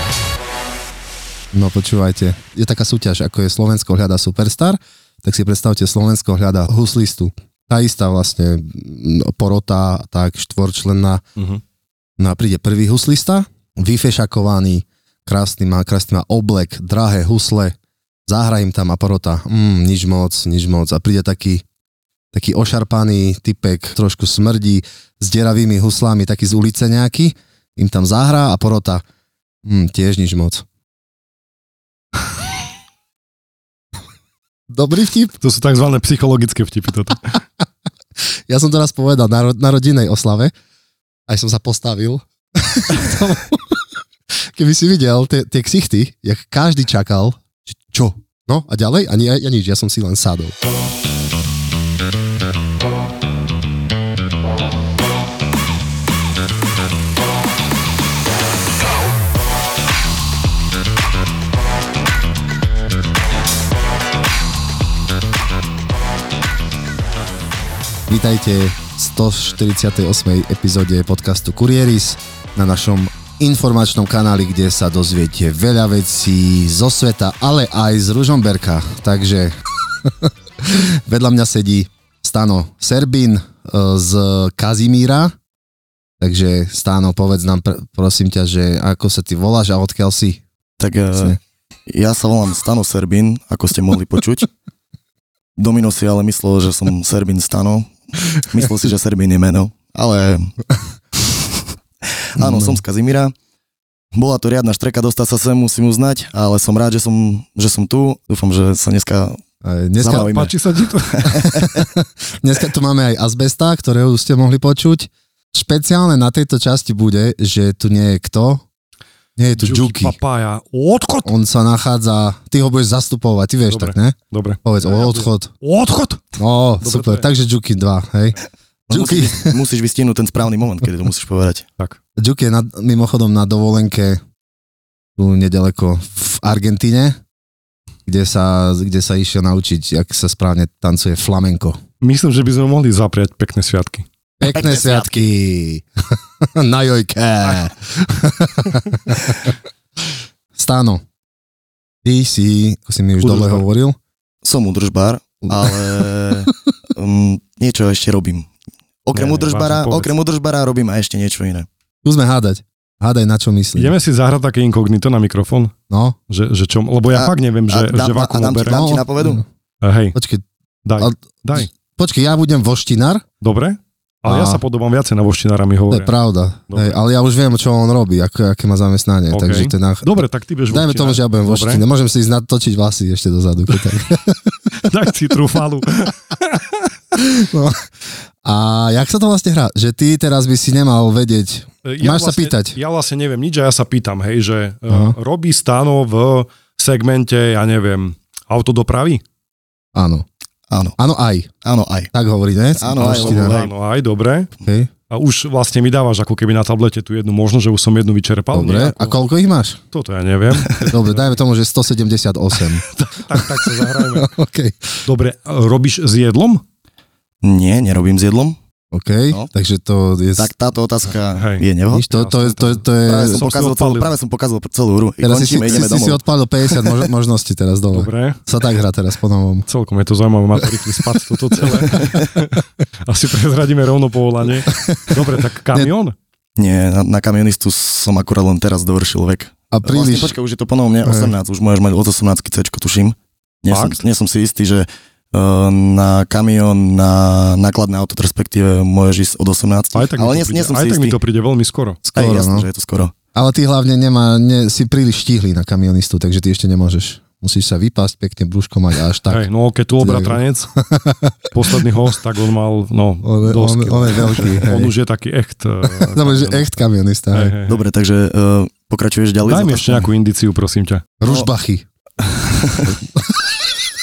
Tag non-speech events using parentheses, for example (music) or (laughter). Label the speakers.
Speaker 1: No počúvajte, je taká súťaž, ako je Slovensko hľada Superstar, tak si predstavte, Slovensko hľada huslistu. Tá istá vlastne mm, porota, tak štvorčlenná.
Speaker 2: Mhm.
Speaker 1: No a príde prvý huslista, vyfešakovaný, krásny má, krásny má oblek, drahé husle, zahrajím tam a porota, mm, nič moc, nič moc. A príde taký, taký ošarpaný typek, trošku smrdí, s deravými huslami, taký z ulice nejaký, im tam zahrá a porota, mm, tiež nič moc. Dobrý vtip.
Speaker 2: To sú tzv. psychologické vtipy toto.
Speaker 1: Ja som to raz povedal na, ro- na rodinnej oslave. Aj som sa postavil. (laughs) k tomu. Keby si videl tie, tie ksichty, jak každý čakal, že čo? No a ďalej? Ani ja, ja nič, ja som si len sadol. Vítajte v 148. epizóde podcastu Kurieris na našom informačnom kanáli, kde sa dozviete veľa vecí zo sveta, ale aj z Ružomberka. Takže (laughs) vedľa mňa sedí Stano Serbin e, z Kazimíra. Takže Stano, povedz nám pr- prosím ťa, že ako sa ty voláš a odkiaľ si?
Speaker 3: (laughs) Tak e, ja sa volám Stano Serbin, ako ste mohli počuť. Domino si ale myslel, že som Serbin Stano. Myslel si, že Serbin je meno, ale...
Speaker 2: No,
Speaker 3: Áno, som z Kazimíra. Bola to riadna štreka dostať sa sem, musím uznať, ale som rád, že som, že som tu. Dúfam, že sa dneska
Speaker 1: E, Dneska,
Speaker 3: zabavíme.
Speaker 2: Páči sa ti
Speaker 3: (laughs)
Speaker 2: to?
Speaker 1: Dneska tu máme aj azbesta, ktorého už ste mohli počuť. Špeciálne na tejto časti bude, že tu nie je kto. Nie je tu Juki.
Speaker 2: Papája. Odchod!
Speaker 1: On sa nachádza, ty ho budeš zastupovať, ty vieš tak,
Speaker 2: Dobre.
Speaker 1: ne?
Speaker 2: Dobre.
Speaker 1: Povedz o
Speaker 2: Ja budem-
Speaker 1: odchod.
Speaker 2: Odchod!
Speaker 1: No,
Speaker 2: Dobre,
Speaker 1: super,
Speaker 2: to je.
Speaker 1: takže Juki 2, hej. Juki,
Speaker 3: Musíš, musíš vystihnúť ten správny moment, kedy to musíš povedať.
Speaker 2: Tak.
Speaker 1: Juki je na, mimochodom na dovolenke tu nedaleko v Argentíne, kde sa, kde sa išiel naučiť, jak sa správne tancuje flamenko.
Speaker 2: Myslím, že by sme mohli zapriať pekné sviatky.
Speaker 1: Pekné
Speaker 3: Pekné
Speaker 1: sviatky. Na jojke. (laughs) Stano, ty si, ako si mi už
Speaker 2: Udržba.
Speaker 1: dole hovoril,
Speaker 3: Som údržbár, ale um, niečo ešte robím. Okrem
Speaker 2: Ne, ne,
Speaker 3: údržbára,
Speaker 2: vážne, povedz.
Speaker 3: okrem údržbára robím aj ešte niečo iné.
Speaker 1: skúsme hádať. Hádaj, na čo myslíš.
Speaker 2: Ideme si zahrať také inkognito na mikrofón,
Speaker 1: No,
Speaker 2: že, že čo, lebo ja
Speaker 3: A-
Speaker 2: fakt neviem, že,
Speaker 3: dá-
Speaker 2: že v akom
Speaker 3: a dám ti-
Speaker 2: obere.
Speaker 3: dám
Speaker 1: No,
Speaker 3: ti napovedu?
Speaker 2: Eh, Hej,
Speaker 1: Počkej,
Speaker 2: daj,
Speaker 1: a-
Speaker 2: daj.
Speaker 1: počkej, ja budem voštinár,
Speaker 2: Dobre? Ale ja
Speaker 1: A-
Speaker 2: sa podobám viacej na voštinára,
Speaker 1: to
Speaker 2: mi
Speaker 1: je
Speaker 2: hovoria.
Speaker 1: pravda.
Speaker 2: Dobre.
Speaker 1: Hej, ale ja už viem, čo on robí, ako, aké má zamestnanie.
Speaker 2: OK.
Speaker 1: Takže to je na...
Speaker 2: Dobre, tak ty budeš
Speaker 1: Dajme
Speaker 2: voštinár.
Speaker 1: tomu, že ja budem
Speaker 2: Dobre.
Speaker 1: voštinár. Môžem si ísť natočiť vlasy ešte dozadu. keď tak.
Speaker 2: (laughs) Daj si
Speaker 3: (laughs)
Speaker 2: trúfalu.
Speaker 1: A jak sa to vlastne hrá? Že ty teraz by si nemal vedieť. Máš sa pýtať.
Speaker 2: E, Ja vlastne neviem nič a ja sa pýtam, hej, že uh,
Speaker 1: Aha.
Speaker 2: robí stáno v segmente, ja neviem, autodopravy?
Speaker 1: Áno.
Speaker 3: Áno,
Speaker 1: Áno aj.
Speaker 3: áno aj.
Speaker 1: Tak hovorí, ne?
Speaker 3: Áno, aj,
Speaker 1: Voštinár.
Speaker 3: lebo- Hej.
Speaker 2: Áno, aj dobre.
Speaker 1: Hej.
Speaker 2: A už vlastne mi dávaš ako keby na tablete tú jednu možnosť, že už som jednu vyčerpal.
Speaker 1: Dobre, a
Speaker 2: ako...
Speaker 1: koľko ich
Speaker 3: (laughs)
Speaker 1: máš?
Speaker 2: Toto ja neviem.
Speaker 1: Dobre, dajme tomu, že 178.
Speaker 3: (laughs)
Speaker 2: tak, tak sa zahrajme.
Speaker 1: OK.
Speaker 2: Dobre, a robíš s jedlom?
Speaker 3: Nie, nerobím s jedlom.
Speaker 1: OK,
Speaker 3: No.
Speaker 1: takže to je...
Speaker 3: Tak táto otázka
Speaker 2: Hej.
Speaker 3: je nevhod.
Speaker 1: Vidíš, to, to, je, to, je- to je...
Speaker 3: Práve
Speaker 2: som
Speaker 3: som,
Speaker 2: si
Speaker 3: pokazil celú,
Speaker 2: odpálil.
Speaker 3: práve som pokazil celú hru. I
Speaker 1: Teraz si, si,
Speaker 3: končíme, ideme
Speaker 1: si,
Speaker 3: domov.
Speaker 1: si odpadol 50
Speaker 3: (laughs)
Speaker 1: mož- možností teraz dole.
Speaker 2: Dobre.
Speaker 1: Sa tak hrá teraz po novom.
Speaker 2: Celkom je to zaujímavé, má to rýchly spad toto celé. Asi prezradíme rovno povolanie. Dobre, tak kamión?
Speaker 3: Nie, na, na kamionistu som akurát len teraz dovršil vek.
Speaker 1: A príliš...
Speaker 3: Vlastne, počkaj, už je to ponovom mne
Speaker 1: Hej.
Speaker 3: 18, už môžeš mať od 18 cečko, tuším. Nie som,
Speaker 2: Fakt?
Speaker 3: nie som si istý, že e, na kamión, na nákladné auto, respektíve môžeš ísť od
Speaker 2: Aj
Speaker 3: 18.
Speaker 2: tak,
Speaker 3: ale
Speaker 2: mi,
Speaker 3: nie,
Speaker 2: to príde,
Speaker 3: nie som
Speaker 2: aj
Speaker 3: si
Speaker 2: tak mi
Speaker 3: istý.
Speaker 2: to príde veľmi skoro.
Speaker 3: Aj,
Speaker 1: Skoro,
Speaker 3: jasné,
Speaker 1: no.
Speaker 3: že je to skoro.
Speaker 1: Ale ty hlavne nemá, ne, si príliš štíhly na kamionistu, takže ty ešte nemôžeš. Musíš sa vypásť pekne, brúško mať a až tak.
Speaker 2: Hej, no keď tu bol
Speaker 1: (laughs)
Speaker 2: bratranec, posledný host, tak on mal, no,
Speaker 1: On,
Speaker 2: dosť
Speaker 1: on,
Speaker 2: kil.
Speaker 1: on je veľký.
Speaker 2: (laughs) on
Speaker 1: hej.
Speaker 2: už je taký
Speaker 1: (laughs)
Speaker 2: echt. eh,
Speaker 1: Dobre, že
Speaker 2: kamión.
Speaker 1: echt kamionista.
Speaker 2: Hej,
Speaker 1: Hej. no.
Speaker 2: hej, hej.
Speaker 3: Dobre, takže e, pokračuješ ďalej.
Speaker 2: Daj
Speaker 3: s
Speaker 2: mi ešte
Speaker 3: otázkami.
Speaker 2: nejakú indiciu, prosím ťa.
Speaker 1: Ružbachy.